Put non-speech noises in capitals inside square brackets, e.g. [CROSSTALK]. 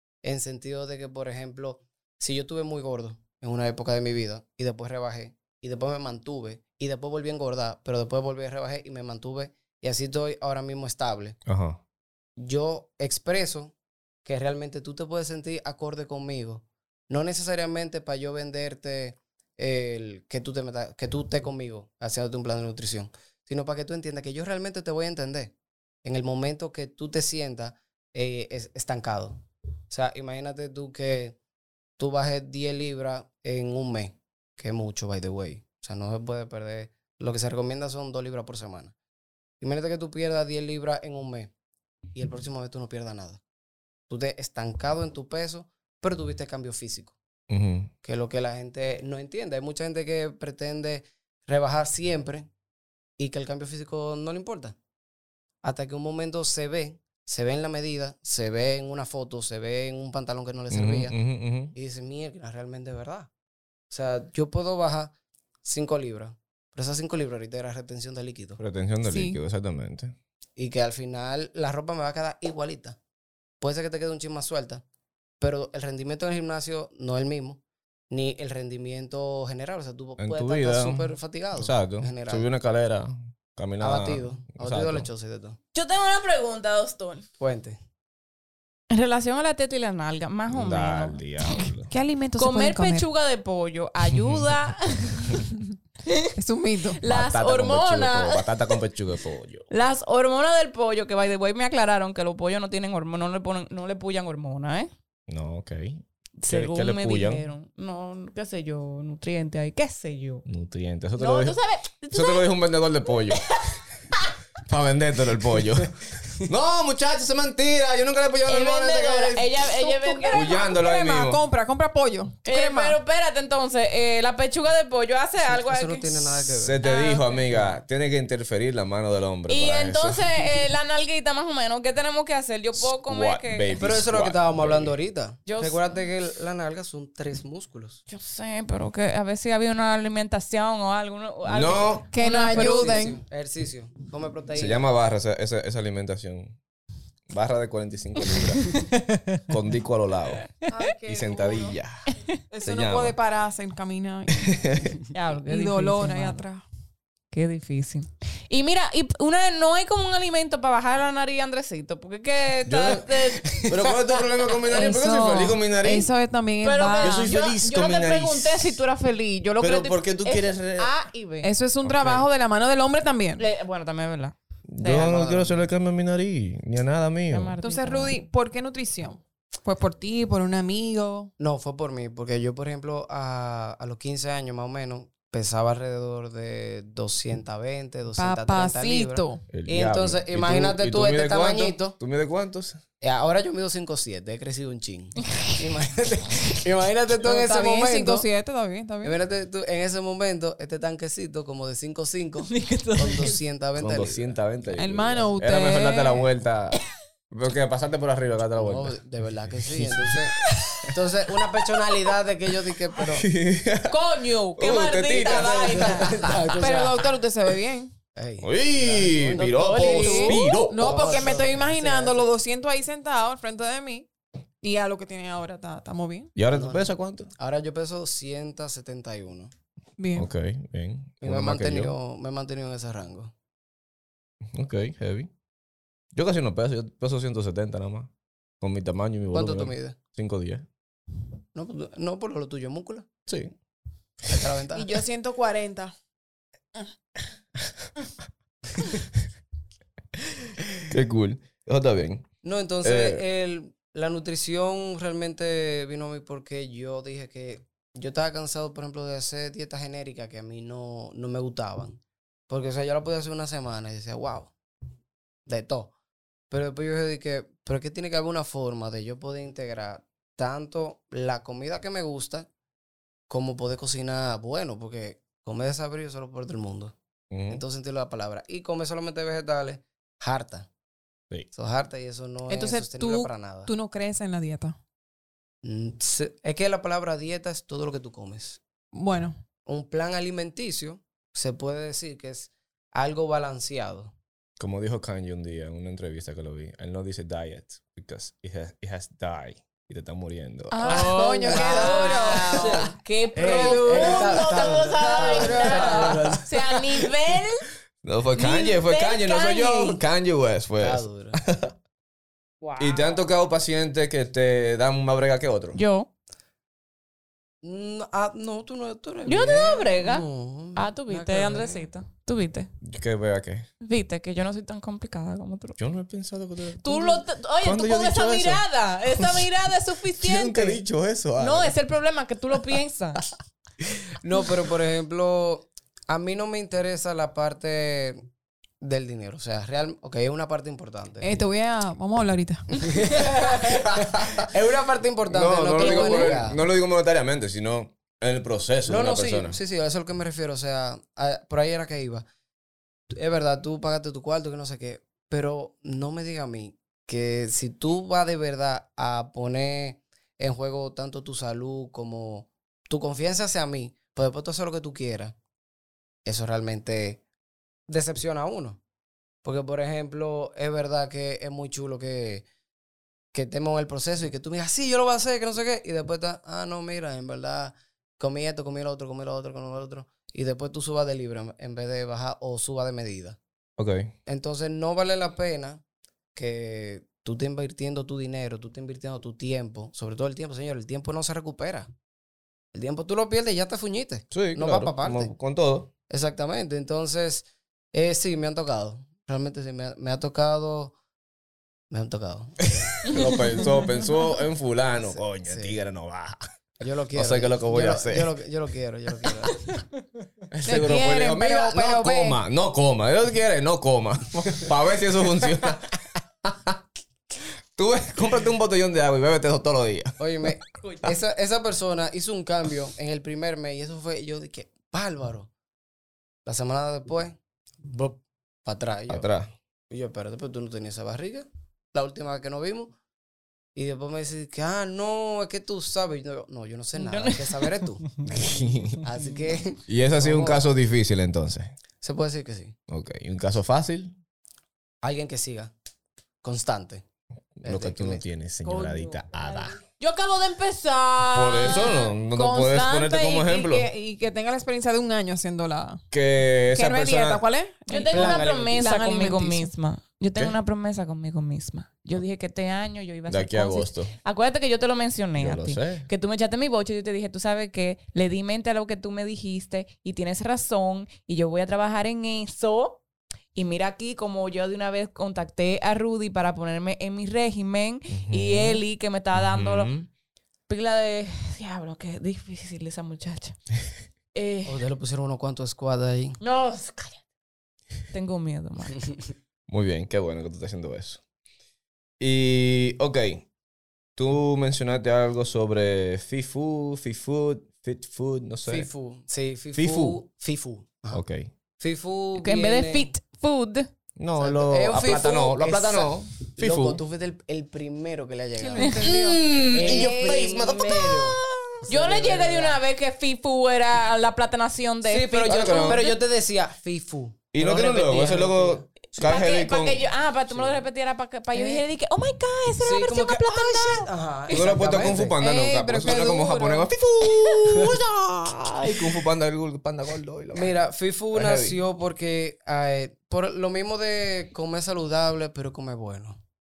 En sentido de que, por ejemplo, si yo estuve muy gordo en una época de mi vida y después rebajé y después me mantuve y después volví a engordar, pero después volví a rebajar y me mantuve y así estoy ahora mismo estable Ajá. yo expreso que realmente tú te puedes sentir acorde conmigo. No necesariamente para yo venderte el que tú te metas- que tú estés conmigo haciéndote un plan de nutrición, sino para que tú entiendas que yo realmente te voy a entender en el momento que tú te sientas eh, es- estancado. O sea, imagínate tú que tú bajes 10 libras en un mes, que es mucho, by the way. O sea, no se puede perder. Lo que se recomienda son 2 libras por semana. Imagínate que tú pierdas 10 libras en un mes y el próximo mes tú no pierdas nada. Tú estés estancado en tu peso, pero tuviste cambio físico, Ujú. que es lo que la gente no entiende. Hay mucha gente que pretende rebajar siempre y que el cambio físico no le importa. Hasta que un momento se ve, se ve en la medida, se ve en una foto, se ve en un pantalón que no le Ujú, servía ujú, ujú. y dices, mierda, realmente es verdad. O sea, yo puedo bajar 5 libras, pero esas 5 libras ahorita era retención de líquido Retención de Sí. líquido, exactamente. y que al final la ropa me va a quedar igualita. Puede ser que te quede un chin más suelta, pero el rendimiento en el gimnasio no es el mismo, ni el rendimiento general. O sea, tú En puedes tu estar vida, súper fatigado. Exacto. en general. Subí una escalera, caminaba. Abatido, abatido Exacto. lechoso y de todo. Yo tengo una pregunta, doctor. [LAUGHS] Cuente. En relación a la teta y la nalga, más o Da al menos. diablo. ¿Qué alimentos Comer se pueden comer? pechuga de pollo [LAUGHS] ayuda [LAUGHS] Es un mito. [LAUGHS] las Batata con pechuga de pollo, hormonas. Batata con pechuga de pollo. Las hormonas del pollo, que by the way me aclararon que los pollos no tienen hormonas, no le ponen, no le puyan hormonas, ¿eh? No, ok. Según qué le me puyan? dijeron. No, qué sé yo, nutriente ahí, qué sé yo. Nutrientes. Eso te No, lo tú dijo. sabes, tú Eso te lo dijo un vendedor de [LAUGHS] pollo. Para vendértelo el pollo. no, muchachos, eso es mentira. Yo nunca le he Es el mono vendedora, ese Ella, ella es vendedora. Puyándolo ahí Crema, mismo. compra, compra pollo. Eh, Crema. pero espérate, entonces, eh, la pechuga de pollo hace algo Eso ahí no que- tiene nada que ver. Se te dijo, amiga, tiene que interferir la mano del hombre. Y para entonces, [LAUGHS] eso. eh, la nalguita más o menos, ¿qué tenemos que hacer? Yo puedo comer Squat, que... baby, Pero eso es lo squat, que estábamos baby. hablando ahorita. Yo Recuérdate que el- la nalga son tres músculos. Yo sé, pero que a ver si había una alimentación o algo. o algo. No, que nos ayuden. ¿eh? Ejercicio, ejercicio. Come proteína. se llama barra esa, esa- esa alimentación. Barra de 45 libras. con disco a los lados. Y sentadilla. Eso se no llama. [LAUGHS] puede pararse en caminar. Diablo, qué Y difícil, dolor ahí mano. atrás. Qué difícil. Y mira, y una, no hay como un alimento para bajar la nariz, Andresito, porque es que... está- Yo- te- Pero ¿cuál es tu problema con mi nariz? ¿Por qué soy feliz con mi nariz? Eso es también es pero que- vago. Yo soy feliz con yo no mi te nariz. pregunté si tú eras feliz. Yo lo Pero que te- ¿por qué tú es quieres re- A y B. Eso es un trabajo de la mano del hombre también. Le- bueno, también es verdad. Yo no quiero hacerle cambio a mi nariz, ni a nada mío. Entonces, Rudy, ¿por qué nutrición? Pues por ti, por un amigo. No, fue por mí, porque yo, por ejemplo, a, a los 15 años más o menos, pesaba alrededor de 220, 230 libras. Mm. Papacito. El Y entonces, diablo. ¿Y imagínate tú este mides cuánto? tamañito. ¿Tú mides cuántos? Eh, Ahora yo mido 5'7", he crecido un [LAUGHS] chin. imagínate, imagínate tú en Está ese bien, momento. 5'7", está bien, está bien. Imagínate tú en ese momento, este tanquecito como de [LAUGHS] 5'5", con 220 Con libras. 220. libras. Hermano, Era usted- mejor darte la vuelta. Porque pasaste por arriba, date la No, vuelta. de verdad que [LAUGHS] sí. Entonces, entonces una personalidad de que yo dije, [LAUGHS] pero... [LAUGHS] Coño, qué Uh, maldita tetita. vaina. Exacto, [LAUGHS] o sea, Pero, doctor, usted se ve bien. ey. ¡Uy! Doctor, Piropos, ¿y tú? piropos. No, porque me estoy sí, imaginando sí. los 200 ahí sentados al frente de mí y a lo que tienen ahora. está- ¿Estamos bien? ¿Y ahora tú pesas cuánto? Ahora yo peso 171. Bien. Ok, bien. Y Uno me he, más que mantenido, me he mantenido en ese rango. yo. Ok, heavy. Yo casi no peso, yo peso 170 nada más. Con mi tamaño y mi volumen. ¿Cuánto tú mides? 5'10. No, pues tú- no por lo tuyo, músculo. Sí. Esa es la ventaja. [LAUGHS] Y yo 140. Qué cool. Eso está bien. No, entonces Eh. el- la nutrición realmente vino a mí porque yo dije que yo estaba cansado, por ejemplo, de hacer dietas genéricas que a mí no, no me gustaban. Porque, o sea, yo la podía hacer una semana y decía, wow, de todo. Pero después yo dije, pero es que tiene que haber una forma de yo poder integrar tanto la comida que me gusta como poder cocinar bueno, porque comer desabrido solo por el mundo. Ujú. En todo sentido de la palabra. Y comer solamente vegetales, harta. Sí. Eso es harta y eso no Entonces, es sostenible tú- para nada. Tú no crees en la dieta. Mm, se- Es que la palabra dieta es todo lo que tú comes. Bueno, Un plan alimenticio se puede decir que es algo balanceado. Como dijo Kanye un día en una entrevista que lo vi, él no dice diet because it has, it has die y te está muriendo. Ah, Oh, coño, wow. qué duro. Qué Ey, ey, está- profundo está estamos duro, está duro, está hablando. duro. O sea, a nivel... No fue Kanye, fue Ni Kanye, no soy Kanye. yo. Kanye West fue. Está eso. duro. Y te han tocado pacientes que te dan más brega que otro. Ah. Yo. No, ah, no, tú no tú eres Yo bien. no brega. No, Ah, tú nada que viste, ver. Andresito. Tú viste. Que vea que. Viste que yo no soy tan complicada como tú. Yo no he pensado que te- Tú lo... Oye, ¿Cuándo tú yo he con dicho esa eso? pues, mirada. Esa mirada es Yo nunca he suficiente. dicho eso. Ale. No, es el problema que tú [LAUGHS] lo piensas. No, pero por ejemplo, a mí no me interesa la parte del dinero. O sea, real, ok, es una parte importante. Eh, te voy a. Vamos a hablar ahorita. es una parte importante. no, no, te lo digo voy a por el- negar. no lo digo monetariamente, sino en el proceso No, de una no, sí, persona. sí, sí, a eso es lo que me refiero. O sea, a- por ahí era que iba. Es verdad, tú pagaste tu cuarto, que no sé qué. Pero no me diga a mí que si tú vas de verdad a poner en juego tanto tu salud como tu confianza hacia mí, pues después tú haces lo que tú quieras. Eso realmente decepciona a uno. Porque, por ejemplo, es verdad que es muy chulo que, que estemos en el proceso y que tú me digas, sí, yo lo voy a hacer, que no sé qué. Y después está, ah, no, mira, en verdad comí esto, comí lo otro, comí lo otro, comí lo otro. Y después tú subas de libra en- en vez de bajar o suba de medida. Ok. Entonces no vale la pena que tú estés invirtiendo tu dinero, tú estés invirtiendo tu tiempo, sobre todo el tiempo, señor. El tiempo no se recupera. El tiempo tú lo pierdes y ya te fuñiste. Sí, No claro, va pa' parte. como Con todo. Exactamente. Entonces, eh, sí, me han tocado. Realmente sí, me, ha- me ha tocado. Me han tocado. Lo [LAUGHS] pensó, pensó en fulano. Sí, Coño, sí. tigre no baja. Yo [LAUGHS] lo quiero. sé qué es lo que voy Yo a hacer. Yo lo, yo lo quiero, yo lo quiero. [LAUGHS] Seguro fue, le dijo, quieren, "Mira, pero- no pero ve". coma, no coma. Él quiere, no coma. [LAUGHS] Para ver si eso funciona. [LAUGHS] Tú ve, cómprate un botellón de agua y bébete eso todos los días. Óyeme, [LAUGHS] esa, esa persona hizo un cambio en el primer mes y eso fue, yo dije, bárbaro. La semana después, para atrás. Y yo, Atrás. [LAUGHS] y yo, espérate, pero tú no tenías esa barriga. La última vez que nos vimos. Y después me dice que, ah, no, es que tú sabes. Y yo, no, yo no sé Yo nada. no- El que saber [LAUGHS] es tú. Así que [LAUGHS] y ese ha sido un Oh. caso difícil entonces. se puede decir que sí. Ok. ¿Y un caso fácil? Alguien que siga. Constante. Lo que tú no tienes, Coño, señoradita Ada. Yo acabo de empezar. Por eso no- no te puedes Constante ponerte como y- y ejemplo. que- Y, que tenga la experiencia de un año haciendo la. Que Que esa no es persona. dieta, ¿cuál es? Yo El tengo plan una promesa plan conmigo alimenticio. misma. Yo tengo ¿Qué? una promesa conmigo misma. Yo dije que este año yo iba a de ser aquí a consist- agosto. Acuérdate que yo te lo mencioné Yo a lo ti. sé. Que tú me echaste mi boche y yo te dije, tú sabes que le di mente a lo que tú me dijiste y tienes razón y yo voy a trabajar en eso. Y mira aquí como yo de una vez contacté a Rudy para ponerme en mi régimen [LAUGHS] y Ujú. Eli que me estaba dando la Ujú. pila de... Diablo, qué difícil esa muchacha. Eh, Ustedes le pusieron unos cuantos squads ahí. no, cállate. Tengo miedo, man. Muy bien, qué bueno que tú estás haciendo eso. Y, ok, tú mencionaste algo sobre FIFU, FIFOOD, FitFood, no sé. Fifu. Sí, Fifu. Fifu. Fifu. Ajá. Ok. Fifu. Que en vez de viene- fit food, No, Exacto. lo Es un aplatanó, FIFU, lo aplatanó. Loco, tú FIFU. fuiste el, el primero que le ha llegado. Mm. Eh, In your face, motherfucker. yo le llegué de una vez que FIFU era la platanación de Sí, pero Claro yo, que no. pero yo te decía Fifu. Y no Lo tiene un logo, repetía, ese logo repetía. Carl Pa' que- Heavy pa' con... que yo- ah, para tú me lo repetieras para que pa' yo Eh. dije, dije, oh my god, esa era Sí, la como versión que, aplatanada. Ajá, Tú no lo has puesto Kung Fu exactamente. Panda Ey, nunca, pero porque suena qué como duro. japonés. FIFU. Ay, Kung Fu Panda, el gul- panda gordo. y la- Mira, Fifu Está heavy. nació porque eh, por lo mismo de comer saludable, pero comer bueno.